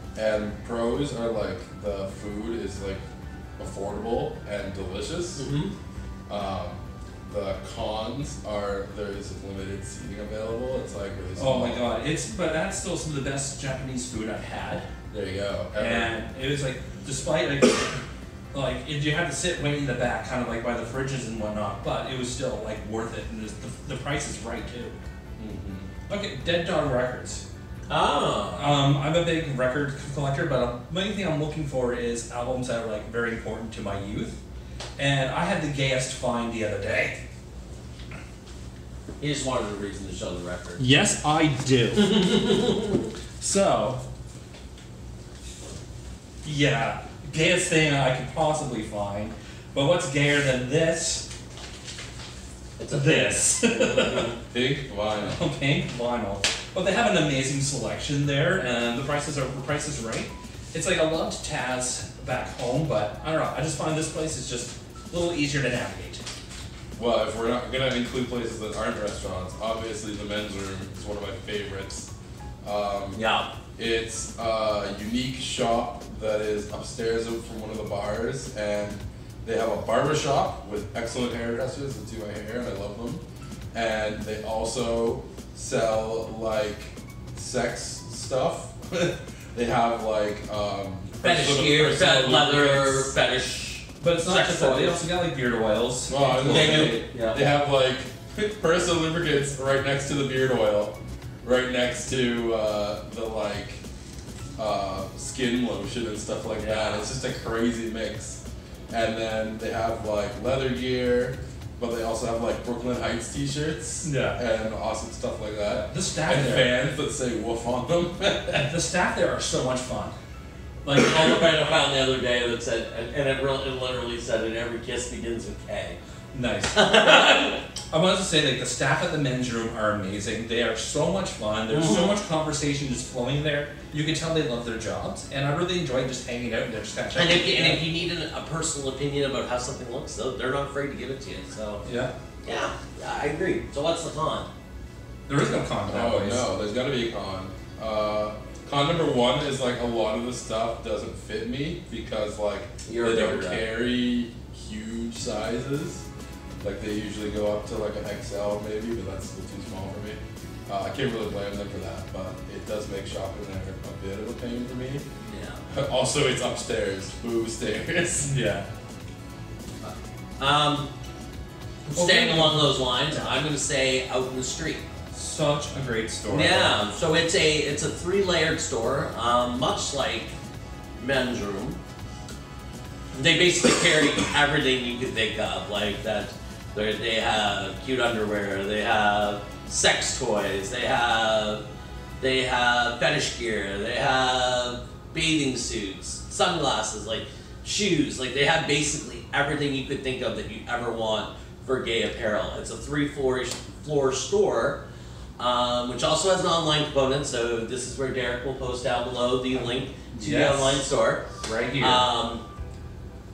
And pros are like the food is like affordable and delicious. Mhm. Um, the cons are there is limited seating available. It's like really small. Oh my god, it's but that's still some of the best Japanese food I've had. There you go. Ever. And it was like, despite like, like if you had to sit way in the back, kind of like by the fridges and whatnot, but it was still like worth it, and just the, the price is right too. Mhm. Okay, Dead Dog Records. Oh. Um, I'm a big record collector, but the main thing I'm looking for is albums that are like very important to my youth. And I had the gayest find the other day. He just wanted a reason to show the record. Yes, I do. so, yeah, gayest thing I could possibly find. But what's gayer than this? It's a This. Pink vinyl. pink vinyl. But they have an amazing selection there, and the prices are the price is right. It's like I loved Taz back home, but I don't know. I just find this place is just a little easier to navigate. Well, if we're not gonna include places that aren't restaurants, obviously the men's room is one of my favorites. Um, Yeah. It's a unique shop that is upstairs from one of the bars, and they have a barber shop with excellent hairdressers that do my hair, and I love them. And they also sell like sex stuff. they have like um, Fetish gear, leather, fetish. But it's not just that. They also got like beard oils. Well, I was gonna They say, yeah. they have like personal lubricants right next to the beard oil, right next to uh, the like uh, skin lotion and stuff like that. It's just a crazy mix. And then they have like leather gear, but they also have like Brooklyn Heights t-shirts Yeah. and awesome stuff like that. The staff And there. fans that say "woof" on them. The staff there are so much fun. Like All the friend I found the other day that said, and, and it, really, it literally said, and every kiss begins with K. Nice. I wanted to say, like, the staff at the men's room are amazing. They are so much fun. There's so Mhm. much conversation just flowing there. You can tell they love their jobs, and I really enjoy just hanging out there, just kind of And if, you, and if you need an, a personal opinion about how something looks, though, they're not afraid to give it to you. So, yeah, yeah, yeah, I agree. So, what's the con? there is no con oh no, there's gotta be a con. Uh, con number one is like a lot of the stuff doesn't fit me because like You're they don't bigger guy. carry huge sizes. Like they usually go up to like an XL maybe, but that's a little too small for me. Uh, I can't really blame them for that, but it does make shopping there a bit of a pain for me. Yeah. also, it's upstairs, boo stairs. Yeah. Um, staying we- along those lines, I'm going to say out in the street. Such a great store. Yeah, so it's a it's a three layered store, um, much like men's room. They basically carry everything you could think of, like that. They they have cute underwear, they have sex toys, they have they have fetish gear, they have bathing suits, sunglasses, like shoes, like they have basically everything you could think of that you ever want for gay apparel. It's a three floor floor store um, which also has an online component. So this is where Derek will post down below the link to Yes. the online store. Right here. Um,